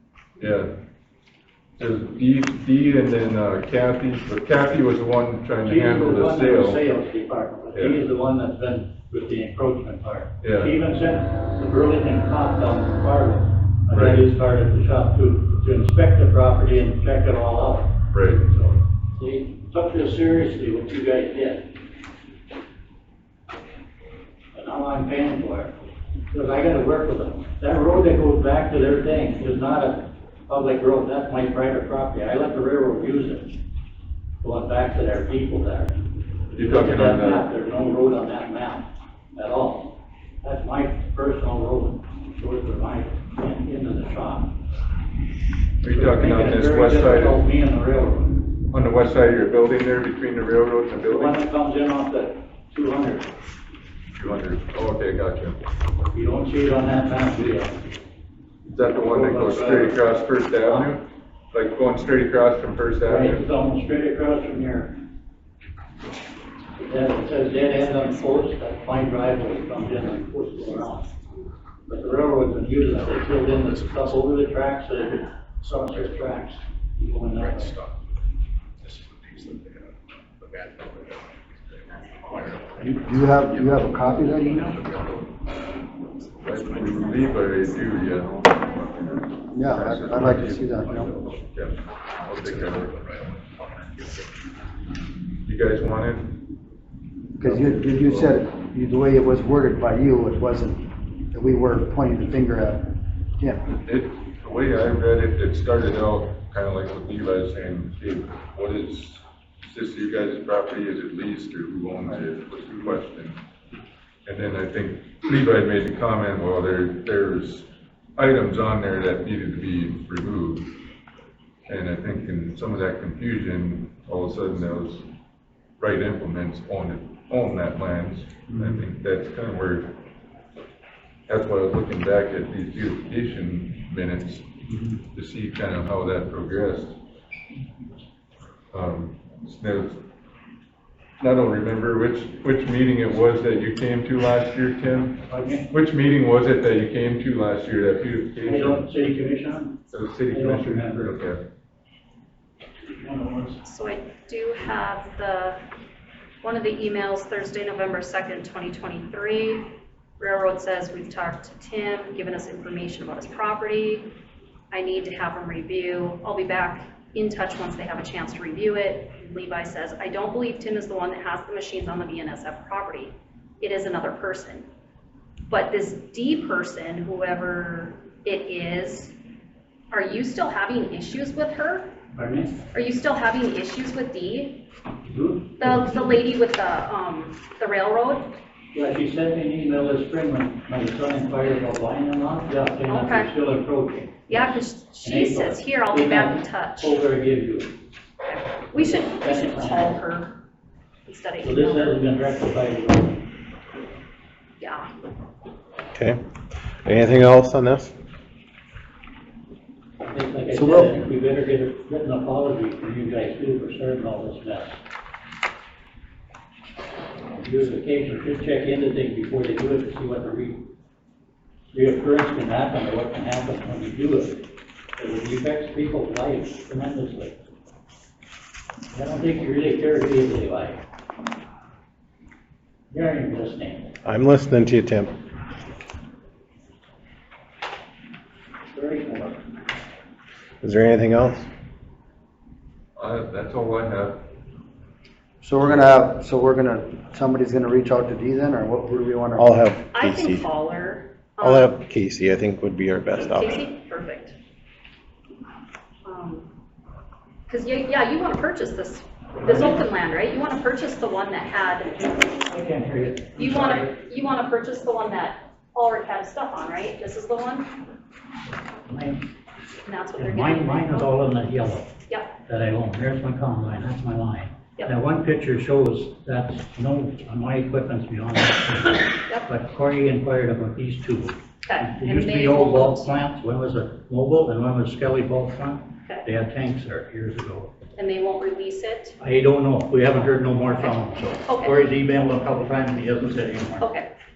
Yeah. It was Dee, Dee and then uh, Kathy, but Kathy was the one trying to She's handle the the one in the sale. sales department, but Yeah. she's the one that's been with the encroachment part. Yeah. She even sent the Burlington cop down to Fargo, but Right. that is part of the shop too, to inspect the property and check it all out. Right. So, They took this seriously, what you guys did. And now I'm paying for it, because I gotta work with them. That road that goes back to their thing is not a public road, that's my private property, I let the railroad use it. Going back to their people there. You're talking Look at on the- map, There's no road on that map at all. That's my personal road, goes to my, into the shop. Are you talking on Making it this very west side, difficult, of- Me and the railroad. on the west side of your building there, between the railroad and the The one building? that comes in off the two hundred, Two hundred. Oh, okay, gotcha. you don't see it on that map, do you? Is that the one that goes straight across First Avenue? Like going straight across from First Right, Avenue? it's almost straight across from here. That, it says dead end on post, that fine driveway comes in on post going out. But the railroad's been using it, they filled in the stuff over the tracks, the Somerset tracks, going that Right way. stuff. This is the piece that they have, the bad part of it. You you have, you have a copy of that email? I believe I do, yeah. Yeah, I'd I'd like to see that, you know? Yeah, I'll take that. You guys want it? Because you, you you said, you- the way it was worded by you, it wasn't, that we were pointing the finger at him. It, the way I read it, it started out kind of like what Levi's saying, hey, what is, is this you guys' property, is it leased, or who owns it, was the question. And then I think Levi made the comment, well, there, there's items on there that needed to be removed. And I think in some of that confusion, all of a sudden those right implements owned, it- owned that land. And I think that's kind of where that's why I was looking back at these beautification minutes to see kind of how that progressed. Um, it's no- I don't remember which, which meeting it was that you came to last year, Tim? Okay. Which meeting was it that you came to last year, that They don't, beautification? city commission, The city I don't commission? remember. Okay. one of the ones. So I do have the, one of the emails, Thursday, November 2nd, 2023. Railroad says, "We've talked to Tim, given us information about his property. I need to have him review. I'll be back in touch once they have a chance to review it." Levi says, "I don't believe Tim is the one that has the machines on the BNSF property. It is another person." But this D person, whoever it is, are you still having issues with her? pardon Are you still having issues with Dee? me? Who? The, the lady with the, um, the railroad? Yeah, she sent me an email this spring when my son inquired about buying them off, yeah, saying that Okay. they're still approaching. Yeah, cause In she April. says, here, I'll be back in touch. Over I give you. We should, we should call her instead of So this email. hasn't been rectified. Yeah. Okay. Anything else on this? I think, Like I So we'll- said, I think we better get a written apology from you guys too for starting all this mess. Beautification should check into things before they do it to see what the re, reoccurrence can happen or what can happen when you do it. It affects people's lives tremendously. I don't think you really care who you live by. You're even listening. I'm listening to you, Tim. Very important. Is there anything else? Uh, that's all I have. So we're gonna have, so we're gonna, somebody's gonna reach out to Dee then, or what, who do we wanna? I'll have I can Casey. call her. I'll Um, have Casey, I think would be our best option. Casey, perfect. Um, Cause yeah, yeah, you wanna purchase this, this open land, right? You wanna purchase the one that had, I can't hear you. you wanna, you wanna purchase the one that Ulrich had stuff on, right? This is the one? Mine, And that's what they're getting. mine mine is from? all in that yellow. Yep. that I own. Here's my common line, that's my line. Yep. Now, one picture shows that no, uh, my equipment's beyond that. Yep. But Corey inquired about these two. Okay. There used to be old bulk plants, one was a mobile and one was Skelly bulk plant. Okay. They had tanks there years ago. And they won't release it? I don't know, we haven't heard no more from them, so. Okay. Corey's emailed a couple times, he hasn't said anymore. Okay.